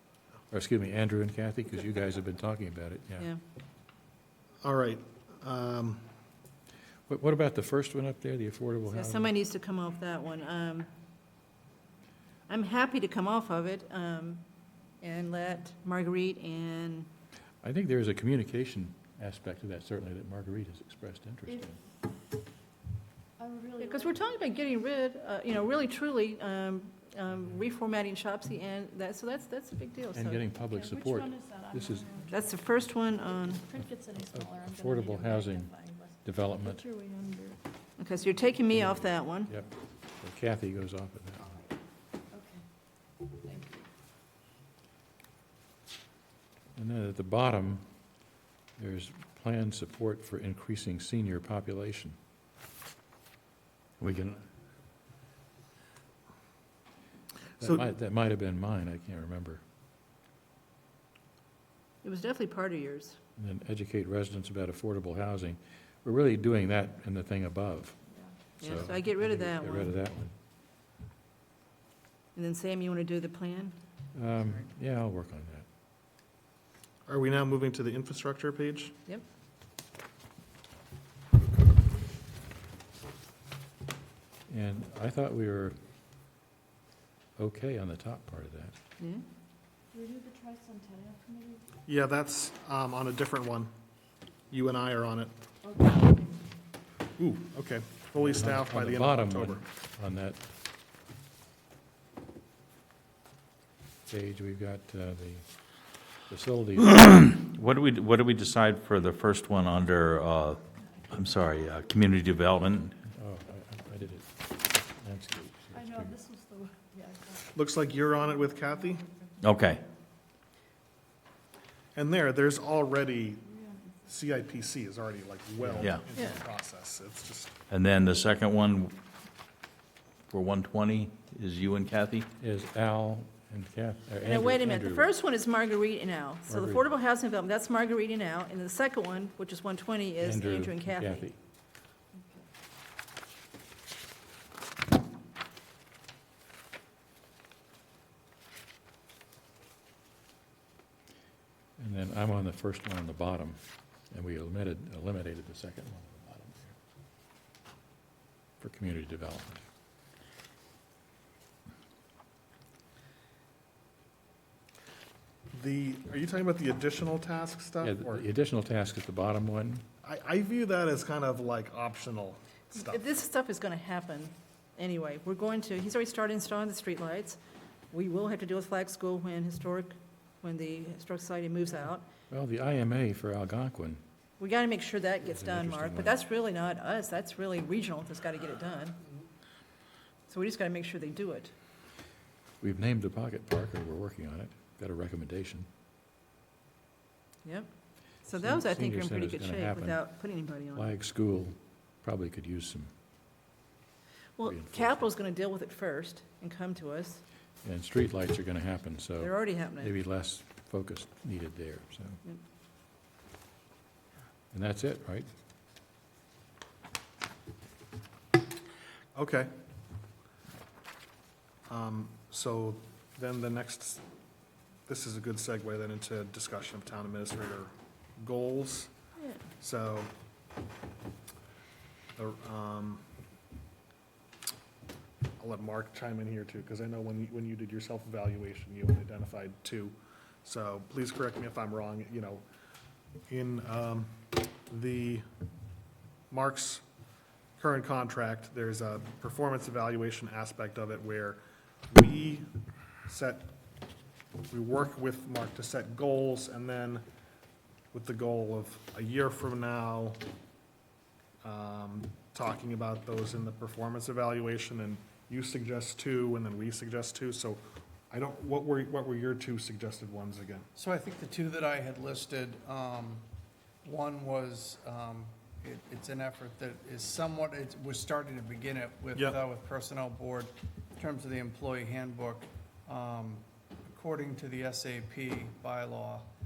or excuse me, Andrew and Kathy, because you guys have been talking about it, yeah. yeah. All right, um, What, what about the first one up there, the affordable So housing? somebody needs to come off that one. Um, I'm happy to come off of it um, and let Marguerite and, I think there is a communication aspect to that, certainly, that Marguerite has expressed interest in. because we're talking about getting rid, uh, you know, really truly um, um, reformatting Shopsy and that, so that's, that's a big deal. Mm-hmm. And So getting public support. Which one is that? I'm This not is on which that's um, the first one on, one. Print gets any smaller. I'm gonna affordable need a housing magnifying glass. Development, Which are we under? okay, so you're taking me off that one. yep. So Kathy goes off of that. Okay, thank you. And then at the bottom, there's planned support for increasing senior population. We can. That So- might, that might have been mine, I can't remember. It was definitely part of yours. And then educate residents about affordable housing. We're really doing that in the thing above. Yeah. Yeah, so I get rid of that Get rid of one. that one. And then Sam, you want to do the plan? Um, Yeah, I'll work on that. are we now moving to the infrastructure page? Yep. And I thought we were okay on the top part of that. Yeah? Do we do the tricentennial committee? Yeah, that's, um, on a different one. You and I are on it. Okay. Ooh, okay, fully staffed by On the end of bottom October. one, On that page, we've got uh, the Oh, facilities. What do we, what do we decide for the first one under, uh, I'm sorry, uh, community development? Oh, I- I- I did it. Landscape. I know, this was the, one- yeah. I thought- Looks like you're on it with Kathy. Okay, And there, there's already, CIPC is already like well Yeah. into the process. It's just, and then the second one for 120 is you and Kathy? Is Al and Kath, or Now, Andrew. wait a minute, the Andrew. first one is Marguerite and Al. So the Marguerite. affordable housing development, that's Marguerite and Al, and the second one, which is 120, is Andrew and Kathy. And then I'm on the first one on the bottom, and we eliminated, eliminated the second one on the bottom there for community development. the, are you talking about the additional task stuff? Yeah, the- Or, the additional task at the bottom one, I, I view that as kind of like optional stuff. If This stuff is going to happen anyway. We're going to, he's already started installing the streetlights. We will have to deal with Flag School when historic, when the Historic Society moves out. well, the IMA for Algonquin, We got to make sure that gets That's an done, interesting Mark, one. but that's really not us. That's really regional that's got to get it done. So we just got to make sure they do it. we've named the pocket park, or we're working on it, got a recommendation. Yep. So Sen- those, I think, senior are in pretty center's good gonna shape happen. without putting anybody on. it. Flag School probably could use some, Well, reinforcement. capital's going to deal with it first and come to us. and streetlights are going to happen, They're so already happening. maybe less focus needed there, so. Yep. And that's it, right? Okay. Um, So then the next, this is a good segue then into discussion of town administrator goals. Yeah. So, the, um, I'll let Mark chime in here too, because I know when, you- when you did your self-evaluation, you identified two. So please correct me if I'm wrong, you know, in um, the, Mark's current contract, there's a performance evaluation aspect of it where we set, we work with Mark to set goals, and then with the goal of a year from now, um, talking about those in the performance evaluation, and you suggest two, and then we suggest two, so I don't, what were, what were your two suggested ones again? So I think the two that I had listed, um, one was, um, it, it's an effort that is somewhat, it was starting to begin it with, Yep. uh, with Personnel Board in terms of the employee handbook. Um, according to the SAP bylaw,